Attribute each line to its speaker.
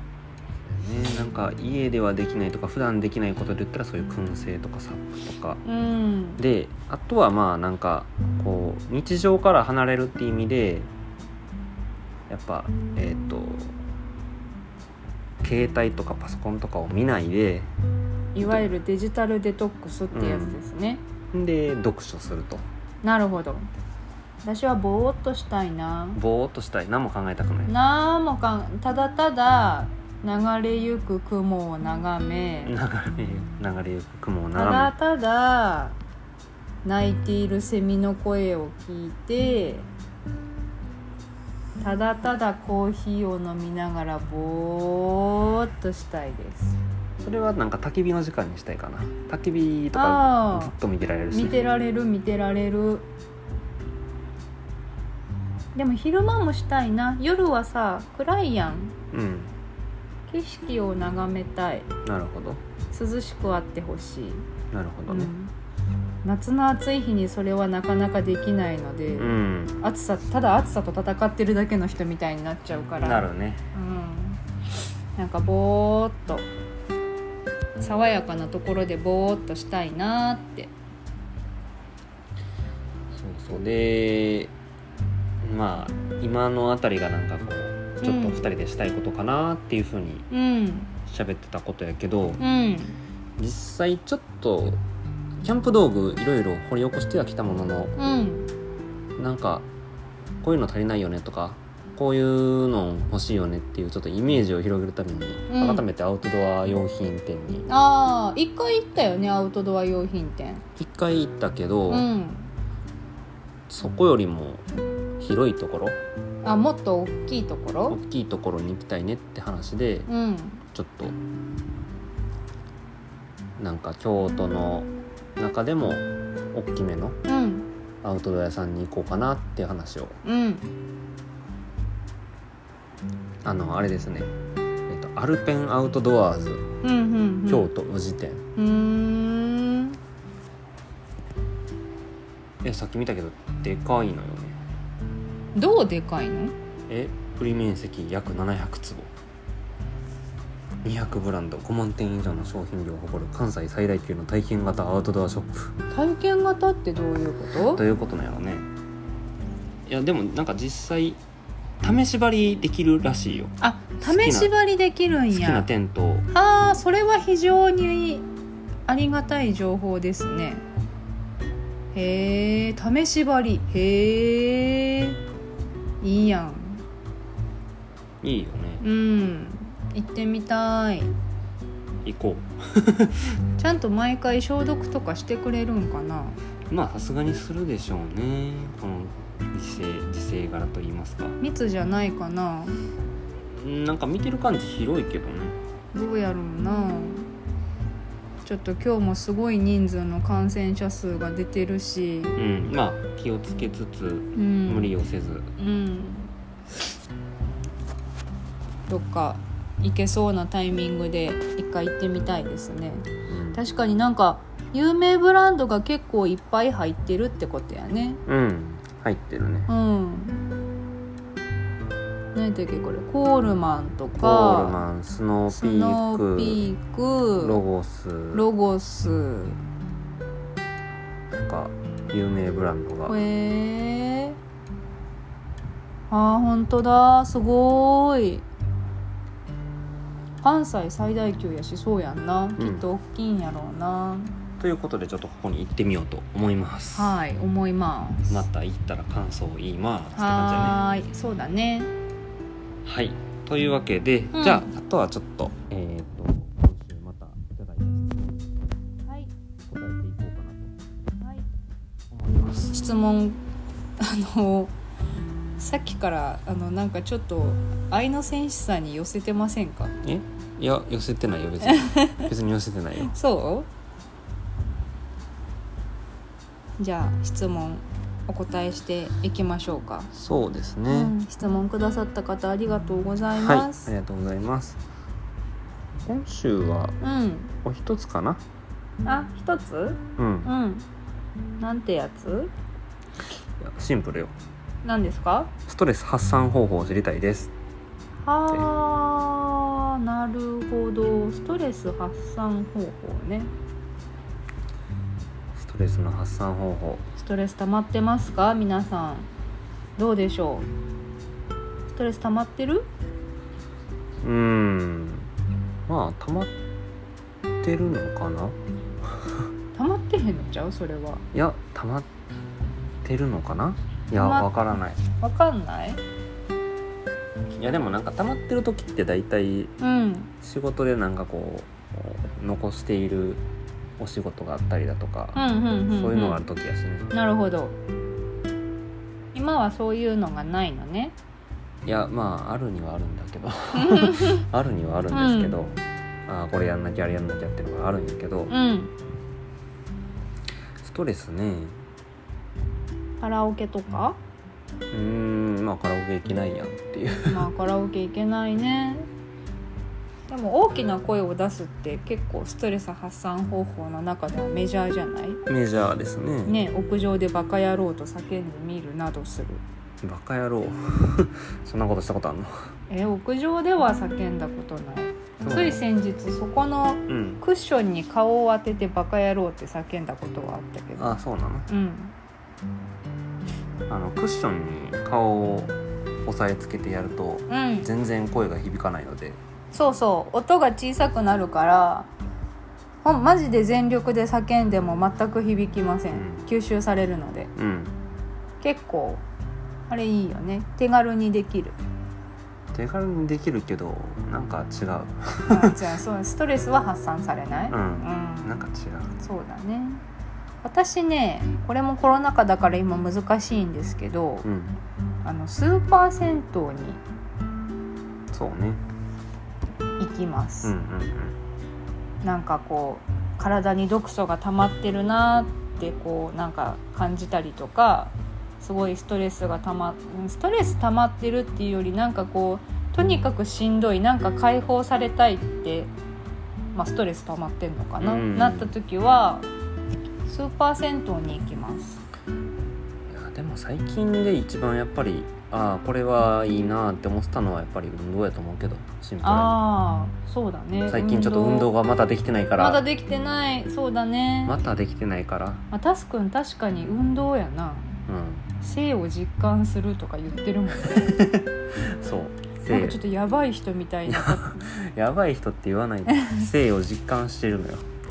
Speaker 1: なんか家ではできないとか普段できないことで言ったらそういう燻製とかサップとか
Speaker 2: うん
Speaker 1: であとはまあなんかこう日常から離れるって意味でやっぱえっ、と携帯とかパソコンとかを見ないで
Speaker 2: いわゆるデジタルデトックスってやつですね、
Speaker 1: で読書すると
Speaker 2: なるほど私はぼーっとしたいな
Speaker 1: ぼーっとしたい何も考えたくない
Speaker 2: 何もかんただただ流れゆく雲を眺め、
Speaker 1: 流れ流れゆく雲を
Speaker 2: ただ
Speaker 1: 眺
Speaker 2: ただ泣いているセミの声を聞いてただただコーヒーを飲みながらぼーっとしたいです
Speaker 1: めそれはなんか焚き火の時間にしたいかな焚き火とか
Speaker 2: あ
Speaker 1: ずっ
Speaker 2: あ
Speaker 1: と見てられるし
Speaker 2: 見てられる見てられるでも昼間もしたいな夜はさ暗いやん
Speaker 1: うん
Speaker 2: 景色を眺めたい
Speaker 1: なるほど
Speaker 2: 涼しくあってほしい、
Speaker 1: なるほ
Speaker 2: う
Speaker 1: どね
Speaker 2: ん、夏の暑い日にそれはなかなかできないので、
Speaker 1: うん、
Speaker 2: 暑さただ暑さと戦ってるだけの人みたいになっちゃうから
Speaker 1: なるね
Speaker 2: うん、なんかぼーっと爽やかなところでぼーっとしたいなーって
Speaker 1: そうそうでまあ今のあたりがなんかこうちょっと2人でしたいことかなっていうふうに
Speaker 2: うん
Speaker 1: 喋ってたことやけど、
Speaker 2: うん
Speaker 1: 実際ちょっとキャンプ道具いろいろ掘り起こしてはきたものの
Speaker 2: うん
Speaker 1: なんかこういうの足りないよねとかこういうの欲しいよねっていうちょっとイメージを広げるために、
Speaker 2: うん
Speaker 1: 改めてアウトドア用品店に
Speaker 2: ああ一回行ったよねアウトドア用品店
Speaker 1: 一回行ったけど、
Speaker 2: うん
Speaker 1: そこよりも広いところ
Speaker 2: あもっと大きいとこ
Speaker 1: 大
Speaker 2: ろ
Speaker 1: きいところに行きたいねって話で
Speaker 2: うん
Speaker 1: ちょっとなんか京都の中でも大きめの
Speaker 2: うん
Speaker 1: アウトドア屋さんに行こうかなっていう話を
Speaker 2: うん
Speaker 1: あのあれですね、えっと、アルペンアウトドアーズ
Speaker 2: うんうんうん
Speaker 1: 京都宇治店、
Speaker 2: うーん
Speaker 1: えさっき見たけどでかいのよね
Speaker 2: どうでかいの
Speaker 1: え売り面積約700坪200ブランド5万点以上の商品量を誇る関西最大級の体験型アウトドアショップ
Speaker 2: 体験型ってどういうこと
Speaker 1: ということなんやろねいやでもなんか実際試し張りできるらしいよ
Speaker 2: あ
Speaker 1: 好きな
Speaker 2: 試し張りできる
Speaker 1: 好
Speaker 2: ん
Speaker 1: きな
Speaker 2: や
Speaker 1: テントを
Speaker 2: あーそれは非常にありがたい情報ですねへえ試し張りへえいいやん
Speaker 1: いいよね
Speaker 2: うん行ってみたい
Speaker 1: 行こ
Speaker 2: ちゃんと毎回消毒とかしてくれるんかな
Speaker 1: うまあさすがにするでしょうねこの時勢時勢柄と言いますか
Speaker 2: 密じゃないかな
Speaker 1: うんなんか見てる感じ広いけどね
Speaker 2: どうやろうなちょっと今日もすごい人数の感染者数が出てるし、
Speaker 1: うんまあ気をつけつつ
Speaker 2: うん、
Speaker 1: 無理をせず
Speaker 2: うんどっか行けそうなタイミングで一回行ってみたいですね確かになんか有名ブランドが結構いっぱい入ってるってことやね
Speaker 1: うん入ってるね
Speaker 2: うん何だっけこれコールマンと
Speaker 1: コール
Speaker 2: か
Speaker 1: マンスノー
Speaker 2: ス
Speaker 1: ピ
Speaker 2: ノー
Speaker 1: ー
Speaker 2: ピー
Speaker 1: ク
Speaker 2: ク
Speaker 1: ロゴス
Speaker 2: ロゴス
Speaker 1: とか有名ブランドが
Speaker 2: へえあー本当だすごーい関西最大級やしそうやんな、きっと大きいんやろうな
Speaker 1: ということでちょっとここに行ってみようと思います
Speaker 2: はい思います
Speaker 1: また行ったら感想を言いますって感じだね
Speaker 2: はーいそうだね
Speaker 1: はいというわけで、
Speaker 2: うん
Speaker 1: じゃああとはちょっとえっ、と今週またいただいた質
Speaker 2: はい、
Speaker 1: 問に答えていこうかな
Speaker 2: はい、
Speaker 1: と思います
Speaker 2: 質問 あのさっきからあのなんかちょっと愛の戦士さんに寄せてませんか
Speaker 1: えいや寄せてないよ別 に別に寄せてないよ
Speaker 2: そうじゃあ質問お答えしていきましょうか、
Speaker 1: そうですね、
Speaker 2: うん質問くださった方ありがとうござい
Speaker 1: はい、あ
Speaker 2: ます、
Speaker 1: りがとうございます。今週はお一つかな。
Speaker 2: うんあ一つ
Speaker 1: うん
Speaker 2: う、んなんてやつ
Speaker 1: いやシンプルよ。
Speaker 2: なんですか
Speaker 1: ストレス発散方法を知りたいです。
Speaker 2: あーなるほどストレス発散方法ね
Speaker 1: ストレスの発散方法。
Speaker 2: ストレス溜まってますか皆さんどうでしょうストレス溜まってる
Speaker 1: うんまあ溜まってるのかな
Speaker 2: 溜まってへんのちゃうそれはい
Speaker 1: や溜まってるのかないや
Speaker 2: 溜まっ
Speaker 1: わからない
Speaker 2: わかんない
Speaker 1: いやでもなんか溜まってる時って大体
Speaker 2: うん
Speaker 1: 仕事でなんかこう残しているお仕事があったりだと
Speaker 2: う
Speaker 1: か、
Speaker 2: んうんうん、
Speaker 1: そういうのがあ
Speaker 2: る
Speaker 1: る時やしね、
Speaker 2: なるほど今はそういうのがないのね
Speaker 1: いやまああるにはあるんだけど あるにはあるんですけど、ああこれやんなきゃあれやんなきゃっていうのがあるんやけど、
Speaker 2: うん
Speaker 1: ストレスね
Speaker 2: カラオケとか
Speaker 1: うーんまあカラオケ行けないやんっていう
Speaker 2: まあカラオケ行けないねでも大きな声を出すって結構ストレス発散方法の中ではメジャーじゃない
Speaker 1: メジャーですね
Speaker 2: ね屋上でバカ野郎と叫んでみるなどする
Speaker 1: バカ野郎 そんなことしたことあんの
Speaker 2: え屋上では叫んだことないつい先日そこ
Speaker 1: う
Speaker 2: の
Speaker 1: ん
Speaker 2: クッションに顔を当ててバカ野郎って叫んだことはあったけど
Speaker 1: あそうなの
Speaker 2: うん
Speaker 1: あのクッションに顔を押さえつけてやると
Speaker 2: うん
Speaker 1: 全然声が響かないので
Speaker 2: そうそう音が小さくなるからほんマジで全力で叫んでも全く響きません、
Speaker 1: うん
Speaker 2: 吸収されるので
Speaker 1: うん
Speaker 2: 結構あれいいよね手軽にできる
Speaker 1: 手軽にできるけどなんか違う
Speaker 2: あじゃ あそうストレスは発散されない、
Speaker 1: うん
Speaker 2: うん
Speaker 1: なんか違う
Speaker 2: そうだね私ねこれもコロナ禍だから今難しいんですけど、
Speaker 1: うん
Speaker 2: あのスーパー銭湯
Speaker 1: そうね
Speaker 2: に行きま
Speaker 1: う
Speaker 2: す、
Speaker 1: んうん
Speaker 2: なんかこう体に毒素が溜まってるなってこうなんか感じたりとかすごいストレスが溜まうんストレス溜まってるっていうよりなんかこうとにかくしんどいなんか解放されたいって、まあ、ストレス溜まってんのかな、
Speaker 1: うん
Speaker 2: なった時はスーパー銭湯に行きます。
Speaker 1: うんいやでも最近で一番やっぱりああこれはいいなって思ってたのはやっぱり運動やと思うけどシンプルに
Speaker 2: ああそうだね
Speaker 1: 最近ちょっと運動がまだできてないから
Speaker 2: まだできてないそうだね、
Speaker 1: またできてないから
Speaker 2: まあ、タスくん確かに運動やな
Speaker 1: う
Speaker 2: 性を実感するとか言ってるもん
Speaker 1: んそう
Speaker 2: なんかちょっ
Speaker 1: 性
Speaker 2: とやばい人みたいな
Speaker 1: やばい人って言わないで性を実感してるのよ